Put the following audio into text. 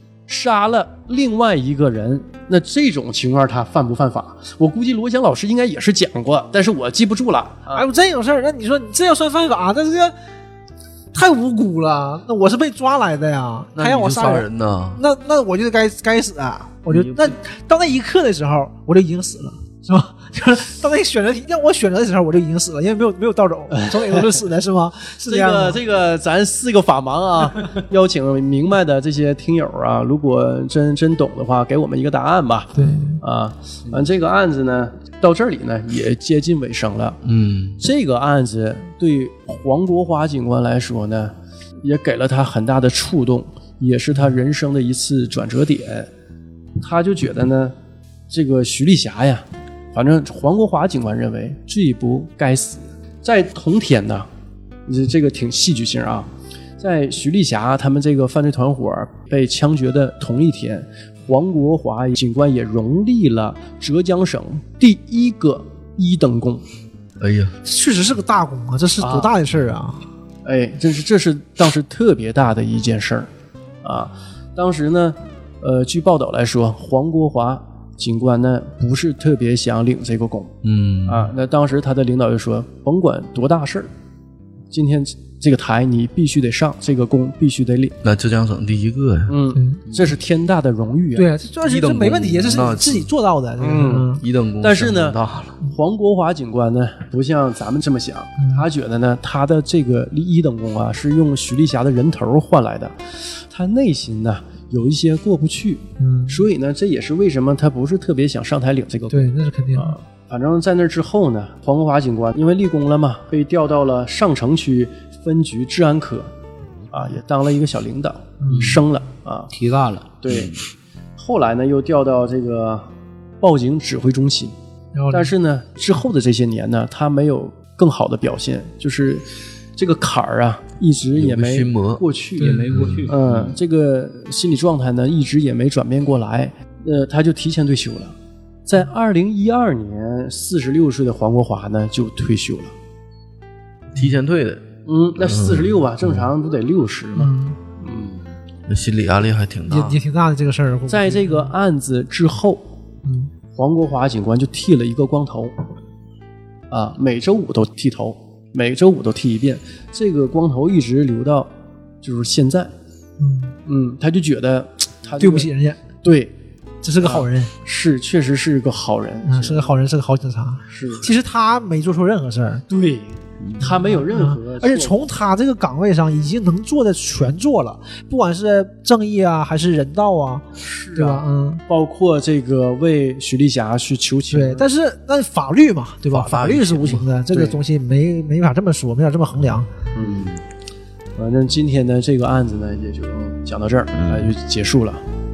杀了另外一个人，那这种情况他犯不犯法？我估计罗翔老师应该也是讲过，但是我记不住了。啊哎，我真有事儿。那你说你这要算犯法，那这个太无辜了。那我是被抓来的呀，那他让你我就杀杀人，人呐？那那我就该该死啊！我就你那到那一刻的时候，我就已经死了，是吧？ 就是到那选择题让我选择的时候，我就已经死了，因为没有没有倒 走，从哪个都死的是吗？是这样个吗？这个，咱四个法盲 啊，邀请明白的这些听友啊，如果真真懂的话，给我们一个答案吧。对，啊，完这个案子呢，到这里呢也接近尾声了。嗯，这个案子对黄国华警官来说呢，也给了他很大的触动，也是他人生的一次转折点。他就觉得呢，这个徐丽霞呀，反正黄国华警官认为罪不该死，在同天呢，这这个挺戏剧性啊，在徐丽霞他们这个犯罪团伙被枪决的同一天，黄国华警官也荣立了浙江省第一个一等功。哎呀，确实是个大功啊，这是多大的事儿啊！哎，这是这是当时特别大的一件事儿啊。当时呢，呃，据报道来说，黄国华警官呢不是特别想领这个功嗯，啊。那当时他的领导就说，甭管多大事儿，今天这个台你必须得上，这个功必须得领。那浙江省第一个呀，嗯，这是天大的荣誉啊。对啊，这主要是一等这功没问题，这是那你自己做到的。这个嗯，一等功，但是呢大了，黄国华警官呢，不像咱们这么想，嗯他觉得呢，他的这个一等功啊，是用徐丽霞的人头换来的，他内心呢有一些过不去，嗯，所以呢，这也是为什么他不是特别想上台领这个功。对，那是肯定的。反正在那之后呢，黄国华警官因为立功了嘛，被调到了上城区分局治安科，啊，也当了一个小领导，嗯升了啊。提干了，对，后来呢又调到这个报警指挥中心，然后呢但是呢，之后的这些年呢，他没有更好的表现，就是这个坎儿啊，一直也没有个心魔过去，对也没没过去，嗯，这个心理状态呢，一直也没转变过来。呃，他就提前退休了，在二零一二年，四十六岁的黄国华呢就退休了。提前退的，嗯，那四十六吧，正常不得六十吗？嗯，嗯，这心理压力还挺大也也。挺大的这个事儿。会不会在这个案子之后，嗯黄国华警官就剃了一个光头，啊，每周五都剃头，每周五都剃一遍，这个光头一直留到就是现在。嗯，嗯，他就觉得他这个对不起，人家，对，这是个好人是确实是个好人，啊，是个好人，是个好警察。是其实他没做错任何事儿，对，他没有任啊何错，而且从他这个岗位上已经能做的全做了，不管是正义啊，还是人道啊，对吧？嗯，包括这个为徐丽霞去求情，对。但是那法律嘛，对吧？法法律律是无情的，这个东西没没法这么说，没法这么衡量。嗯，反正今天的这个案子呢，也就讲到这嗯儿，哎那、就结束了，